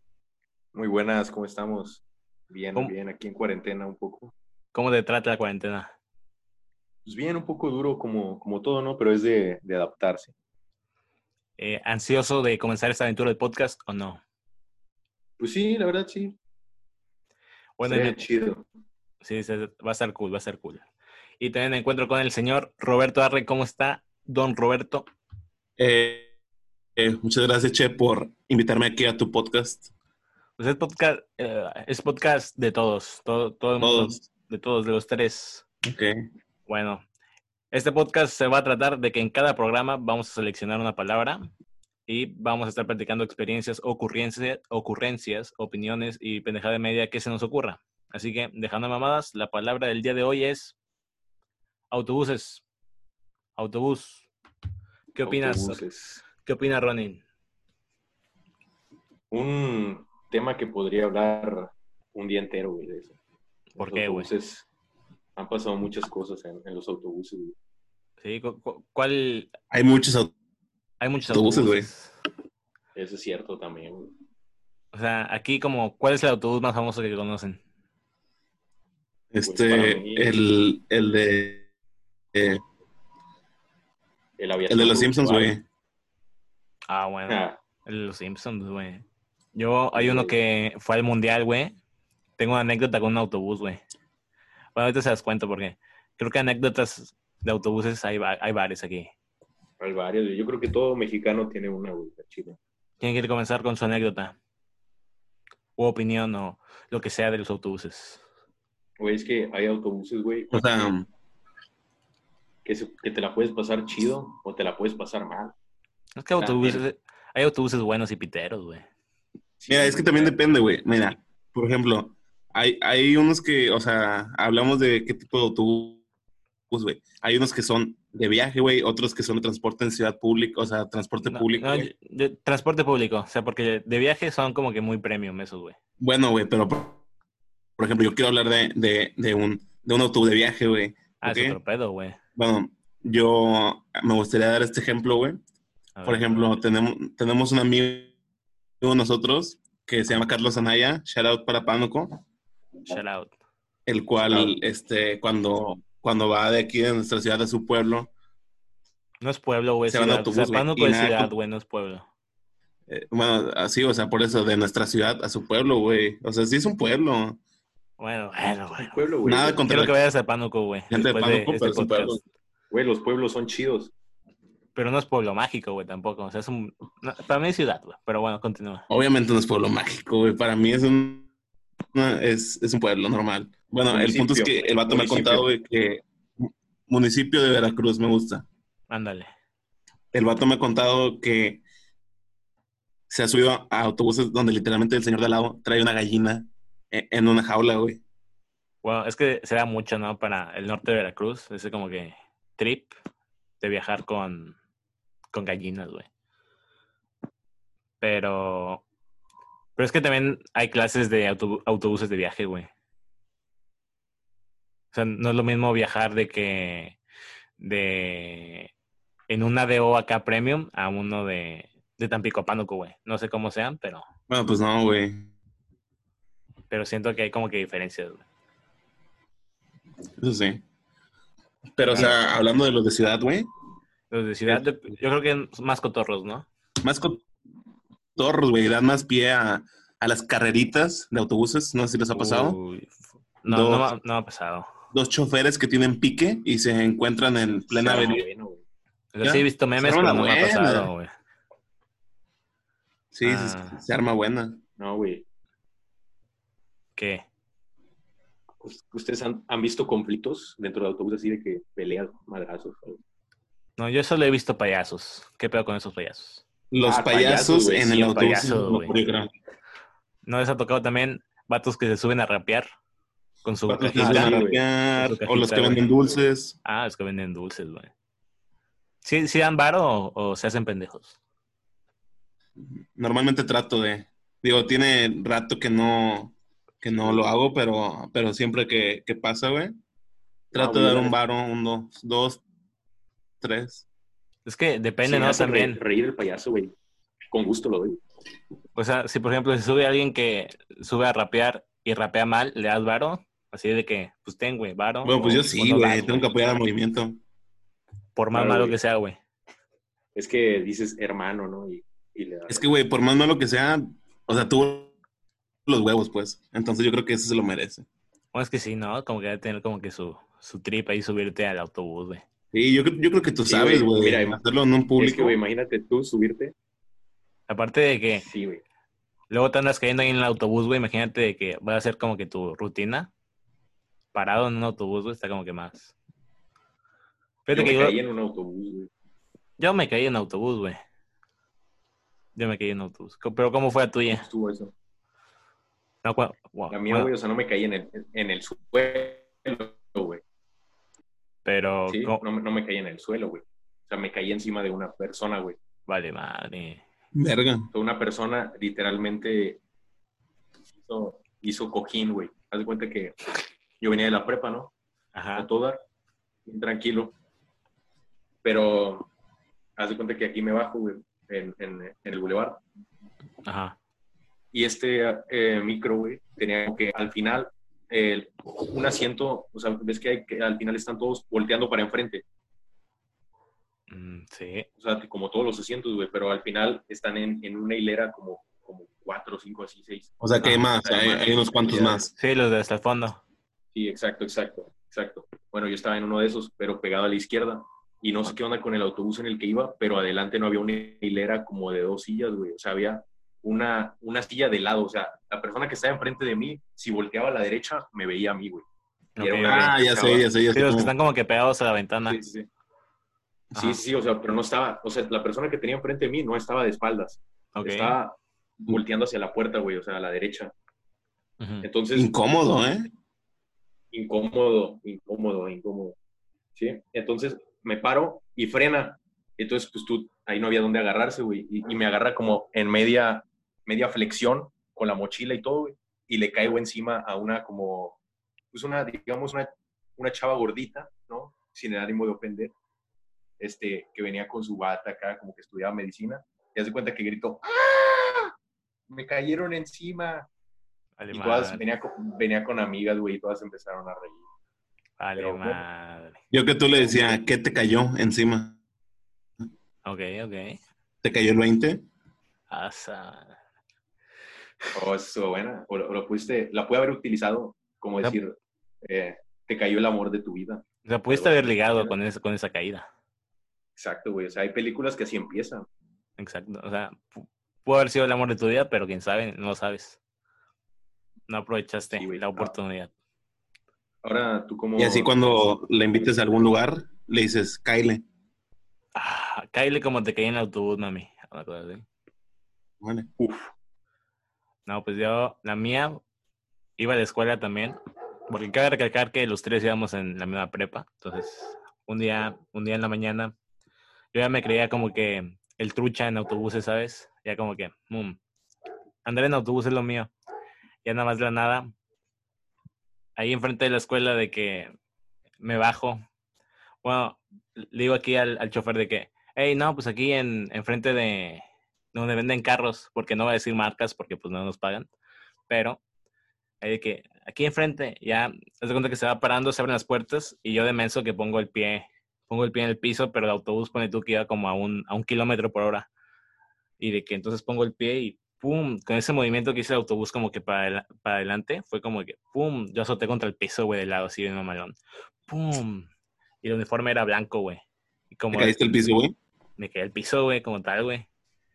Muy buenas, ¿cómo estamos? Bien, ¿Cómo? bien, aquí en cuarentena un poco. ¿Cómo te trata la cuarentena? Pues bien, un poco duro como, como todo, ¿no? Pero es de, de adaptarse. Eh, ¿Ansioso de comenzar esta aventura del podcast o no? Pues sí, la verdad sí. Bueno, Sería yo- chido. sí, se- va a estar cool, va a estar cool. Y también me encuentro con el señor Roberto Arre. ¿Cómo está, don Roberto? Eh, eh, muchas gracias, Che, por invitarme aquí a tu podcast. Pues es podcast, eh, es podcast de todos, todo, todo el mundo, Todos. de todos, de los tres. Ok. Bueno, este podcast se va a tratar de que en cada programa vamos a seleccionar una palabra y vamos a estar platicando experiencias, ocurrencias, ocurrencias opiniones y pendejada de media que se nos ocurra. Así que, dejando mamadas, la palabra del día de hoy es autobuses. Autobús. ¿Qué opinas? Autobuses. ¿Qué opina Ronin? Un tema que podría hablar un día entero, güey, de eso. ¿Por Los qué, güey? autobuses. Han pasado muchas cosas en, en los autobuses, güey. Sí, cu- cu- ¿Cuál? Hay muchos. aut- Hay muchos Autobuses, güey. autobuses. Eso es cierto también, güey. O sea, aquí como, ¿cuál es el autobús más famoso que conocen? para mí- Este, el, el de. eh, El, aviación el de los güey, Simpsons, vale. güey. Ah, bueno. Ah, El de Los Simpsons, güey. Yo, hay Sí, uno güey. que fue al mundial, güey. Tengo una anécdota con un autobús, güey. Bueno, ahorita se las cuento porque creo que anécdotas de autobuses hay, va- hay varias aquí. hay varios, güey. Yo creo que todo mexicano tiene una, güey, la chida. ¿Quién quiere comenzar con su anécdota? O opinión o lo que sea de los autobuses. Güey, es que hay autobuses, güey, O sea, que, se- que te la puedes pasar chido o te la puedes pasar mal. Es que Ah, autobuses, hay autobuses buenos y piteros, güey. mira, es que también depende, güey. Mira, por ejemplo, hay, hay unos que, o sea, hablamos de qué tipo de autobús, güey. Hay unos que son de viaje, güey. Otros que son de transporte en ciudad pública, o sea, transporte No, público. no, güey. de- transporte público, o sea, porque de viaje son como que muy premium esos, güey. Bueno, güey, pero por, por ejemplo, yo quiero hablar de, de, de un, de un autobús de viaje, güey. Ah, es Ok. otro pedo, güey. Bueno, yo me gustaría dar este ejemplo, güey. A Por ver. ejemplo, tenemos, tenemos un amigo nosotros que se llama Carlos Anaya, shout out para Pánuco, Shout out. el cual, Shout out. este, cuando, cuando va de aquí de nuestra ciudad a su pueblo, No es pueblo, güey. es Se van en ciudad. O sea, autobús, güey, Pánuco y es nada, ciudad, con- güey, no es pueblo. eh, bueno, así, o sea, por eso, de nuestra ciudad a su pueblo, güey. O sea, sí es un pueblo. Bueno, bueno, El bueno. pueblo, güey. Nada contra Quiero la que vayas a Pánuco, güey. gente de después de Pánuco, este pero es un podcast. pueblo. Güey, los pueblos son chidos. Pero no es pueblo mágico, güey, tampoco. O sea, es un. no, para mí es ciudad, güey. Pero bueno, continúa. Obviamente no es pueblo mágico, güey. Para mí es un, una- es, es un pueblo normal. Bueno, el punto es que Municipio, el vato me ha municipio. contado, güey, que municipio de Veracruz me gusta. Ándale. El vato me ha contado que se ha subido a, a autobuses donde literalmente el señor de al lado trae una gallina e- en, una jaula, güey. Bueno, es que se da mucho, ¿no? Para el norte de Veracruz. Ese como que trip de viajar con, con gallinas, güey. Pero. Pero es que también hay clases de autobu- autobuses de viaje, güey. O sea, no es lo mismo viajar de que. de. en un ADO acá premium a uno de. de Tampico a Pánuco, güey. No sé cómo sean, pero. Bueno, pues no, güey. pero siento que hay como que diferencias, güey. Eso sí. Pero, o sea, hablando de los de ciudad, güey, Los de ciudad, yo creo que son más cotorros, ¿no? más cotorros, güey, dan más pie a, a las carreritas de autobuses. No sé si les ha pasado. Uy, f- no, Dos. no, me ha- no me ha pasado. Dos choferes que tienen pique y se encuentran en plena Está avenida. bueno, güey. O sea, Ya, sí he visto memes, se pero arma no la me ha buena. pasado, güey. Sí, sí, Ah. se arma buena. No, güey. ¿Qué? Us- Pues, ¿Ustedes han, han visto conflictos dentro de autobuses así de que pelean madrazos? güey? No, yo solo he visto payasos. ¿Qué pedo con esos payasos? Los Ah, payasos, payasos güey, en sí, el el autobús. payaso, güey. yo creo. ¿No les ha tocado también vatos que se suben a rapear con su Vatos que cajita? se van a güey. rapear, Con su o los que cajita, venden güey. dulces. Ah, es que venden dulces, güey. ¿Sí, sí dan varo o, o se hacen pendejos? Normalmente trato de. Digo, tiene rato que no, que no lo hago, pero, pero siempre que, que pasa, güey, Trato Ah, de dar bueno. un varo, un dos, dos, tres. Es que Si me depende, ¿no? hace re- También. reír el payaso, güey. Con gusto lo doy. O sea, si por ejemplo se sube alguien que sube a rapear y rapea mal, le das varo. Así de que, pues ten, güey, varo. Bueno, pues o- yo o sí, no güey. das, Tengo que apoyar al movimiento. Por más Claro, malo güey. que sea, güey. Es que dices hermano, ¿no? Y, y le das- Es que, güey, por más malo que sea, o sea, tuvo los huevos, pues. Entonces yo creo que eso se lo merece. Bueno, es que sí, ¿no? Como que debe tener como que su, su trip ahí subirte al autobús, güey. Y yo, cre- yo creo que tú Sí, sabes, güey, güey. mira, hacerlo en un Es que, público. güey, imagínate tú subirte. Aparte de que Sí, güey. luego te andas cayendo ahí en el autobús, güey. Imagínate de que va a ser como que tu rutina parado en un autobús, güey. Está como que más. Fíjate Yo que me yo, caí en un autobús, güey. yo me caí en autobús, güey. Yo me caí en autobús. Co- Pero ¿cómo fue la tuya? Estuvo eso. No, cua- wow, La mía, bueno, güey, o sea, no me caí en el, en el suelo, güey. pero Sí, ¿cómo- no, me- no me caí en el suelo, güey. O sea, me caí encima de una persona, güey. Vale, madre. Verga. O sea, Una persona literalmente hizo, hizo cojín, güey. Haz de cuenta que yo venía de la prepa, ¿no? a Ajá. todo dar, bien tranquilo. Pero haz de cuenta que aquí me bajo, güey, en, en- en el bulevar. Ajá. Y este eh, micro, güey, tenía como que al final el- un asiento, o sea, ves que, hay que al final están todos volteando para enfrente, Mm, sí. o sea, como todos los asientos, güey, pero al final están en, en una hilera como, como cuatro, cinco, así, seis. O sea, que hay Ah, más, hay, además, hay unos cuantos ya. más. Sí, los de hasta el fondo. Sí, exacto, exacto, exacto. Bueno, yo estaba en uno de esos, pero pegado a la izquierda. Y no sé qué onda con el autobús en el que iba, pero adelante no había una hilera como de dos sillas, güey. O sea, había una, una silla de lado. O sea, la persona que estaba enfrente de mí, si volteaba a la derecha, me veía a mí, güey. Y era Ok, una- ok. Ah, ya sé, ya sé, ya Sí, sé. los que cómo. están como que pegados a la ventana. Sí, sí, sí. Ajá. Sí, sí, sí, o sea, pero no estaba, o sea, la persona que tenía enfrente de mí no estaba de espaldas, Ok. estaba volteando hacia la puerta, güey, o sea, a la derecha. Ujú. Entonces, Incómodo, ¿eh? incómodo, incómodo, incómodo. ¿Sí? Entonces me paro y frena. Entonces, pues tú, ahí no había dónde agarrarse, güey. Y, y me agarra como en media, media flexión con la mochila y todo, güey. Y le caigo encima a una como, pues una, digamos, una, una chava gordita, ¿no? Sin el ánimo de ofender. Este, que venía con su bata acá, como que estudiaba medicina. Y hace cuenta que gritó, ¡Ah! Me cayeron encima. Vale, Y todas madre. venía con, venía con amigas, güey, y todas empezaron a reír. Vale, Pero, bueno. madre. Yo que tú le decía, ¿qué te cayó encima? Ok, ok. ¿Te cayó el 20? Asa. Oh, eso estuvo buena. O, lo- o lo pudiste, la pude haber utilizado como La- decir, eh, te cayó el amor de tu vida. O sea, pudiste Algo haber así, ligado ¿no? con, esa- con esa caída. Exacto, güey. O sea, hay películas que así empiezan. Exacto. O sea, pu- pudo haber sido el amor de tu vida, pero quién sabe, no lo sabes. No aprovechaste Sí, güey, la no. oportunidad. Ahora tú como... Y así cuando la invites a algún lugar, le dices, Kyle. Ah, cáile como te caí en el autobús, mami. Una cosa así. Vale. No, pues yo, la mía, iba a la escuela también, porque cabe recalcar que los tres íbamos en la misma prepa. Entonces, un día, un día en la mañana, yo ya me creía como que el trucha en autobuses, ¿sabes? Ya como que, mm, andar en autobús es lo mío. Ya nada más de la nada, ahí enfrente de la escuela de que me bajo. Bueno, le digo aquí al, al chofer de que, hey, no, pues aquí en, enfrente de donde venden carros, porque no voy a decir marcas, porque pues no nos pagan, pero ahí de que aquí enfrente ya, haz de cuenta que se va parando, se abren las puertas y yo de menso que pongo el pie, pongo el pie en el piso, pero el autobús pone tú que iba como a un, a un kilómetro por hora y de que entonces pongo el pie y pum, con ese movimiento que hice el autobús como que para, adela- para adelante, fue como que pum, yo azoté contra el piso, güey, de lado así bien mamalón, pum, y el uniforme era blanco, güey. Y ¿Te como caíste el piso, güey? me quedé al piso, güey, como tal, güey.